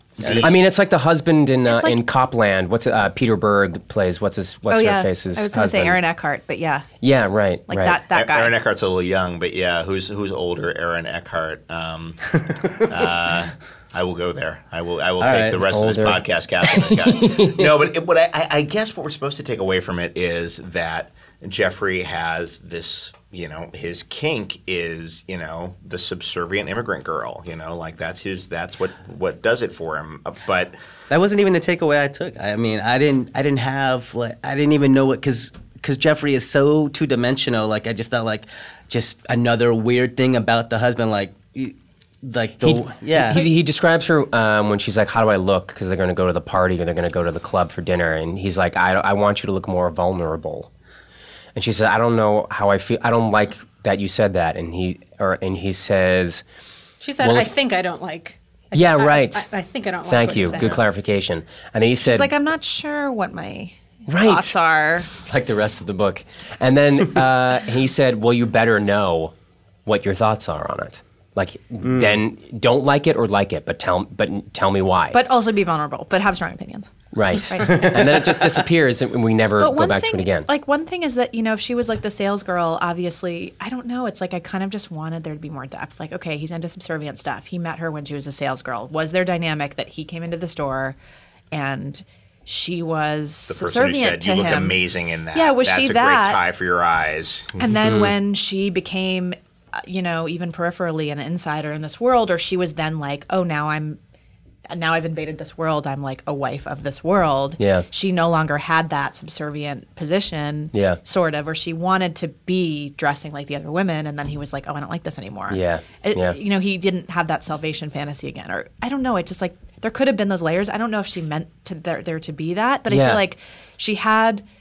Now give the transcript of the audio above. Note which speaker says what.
Speaker 1: I mean, it's like the husband in uh,
Speaker 2: It's like-
Speaker 1: in Copland. What's uh, Peter Berg plays? What's his What's
Speaker 2: oh
Speaker 1: her
Speaker 2: yeah
Speaker 1: face's
Speaker 2: i was going to say aaron eckhart but yeah
Speaker 1: Yeah, right.
Speaker 2: like
Speaker 1: right.
Speaker 2: that that guy
Speaker 3: Aaron Eckhart's a little young, but yeah, who's who's older? Aaron Eckhart. Um, uh, I will go there. I will. I will
Speaker 4: All
Speaker 3: take
Speaker 4: right.
Speaker 3: the rest
Speaker 1: Older.
Speaker 3: of this podcast casting this guy. no, but it, what I, I- I guess what we're supposed to take away from it is that Jeffrey has this. You know, his kink is you know the subservient immigrant girl. You know, like that's his. That's what what does it for him. Uh, But
Speaker 4: That wasn't even the takeaway I took. I mean, I didn't, I didn't have, like, I didn't even know what, because, because Jeffrey is so two dimensional. Like, I just thought, like, just another weird thing about the husband, like, like the,
Speaker 1: He,
Speaker 4: yeah,
Speaker 1: He, he describes her um, when she's like, "How do I look?" Because they're going to go to the party or they're going to go to the club for dinner, and he's like, "I, I want you to look more vulnerable." And she said, "I don't know how I feel. I don't like that you said that." And he or and he says,
Speaker 5: She said,
Speaker 1: Well,
Speaker 5: "I
Speaker 1: if-
Speaker 5: think I don't like." I-
Speaker 1: "Yeah,
Speaker 5: I-
Speaker 1: right.
Speaker 5: I, I think I don't. like
Speaker 1: Thank
Speaker 5: what
Speaker 1: you. Good clarification." And he said,
Speaker 2: it's like i'm not sure what my
Speaker 1: Right.
Speaker 2: thoughts are
Speaker 1: like the rest of the book. And then uh, he said, "Well, you better know what your thoughts are on it. Like, then don't like it or like it, but tell but tell me why."
Speaker 2: but also be vulnerable but have strong opinions
Speaker 1: right.
Speaker 2: Right.
Speaker 1: and then it just disappears, and we never
Speaker 2: But
Speaker 1: go
Speaker 2: one
Speaker 1: back
Speaker 2: thing,
Speaker 1: to it again.
Speaker 2: like one thing is that you know if she was like the sales girl, obviously I don't know. It's like I kind of just wanted there to be more depth. Like okay, he's into subservient stuff. He met her when she was a sales girl. Was there dynamic that he came into the store, and she was
Speaker 3: the person who
Speaker 2: subservient
Speaker 3: said
Speaker 2: to
Speaker 3: you look amazing in that.
Speaker 2: Yeah, was
Speaker 3: That's
Speaker 2: she
Speaker 3: a
Speaker 2: that?
Speaker 3: great tie for your eyes.
Speaker 2: And then when she became, uh, you know, even peripherally an insider in this world, or she was then like, oh, now I'm, now I've invaded this world. I'm like a wife of this world.
Speaker 1: Yeah.
Speaker 2: She no longer had that subservient position.
Speaker 1: Yeah.
Speaker 2: Sort of, or she wanted to be dressing like the other women, and then he was like, oh, I don't like this anymore.
Speaker 1: Yeah,
Speaker 2: It-
Speaker 1: yeah.
Speaker 2: You know, he didn't have that salvation fantasy again, or I don't know. It just like there could have been those layers. I don't know if she meant to there, there to be that, but I feel like she had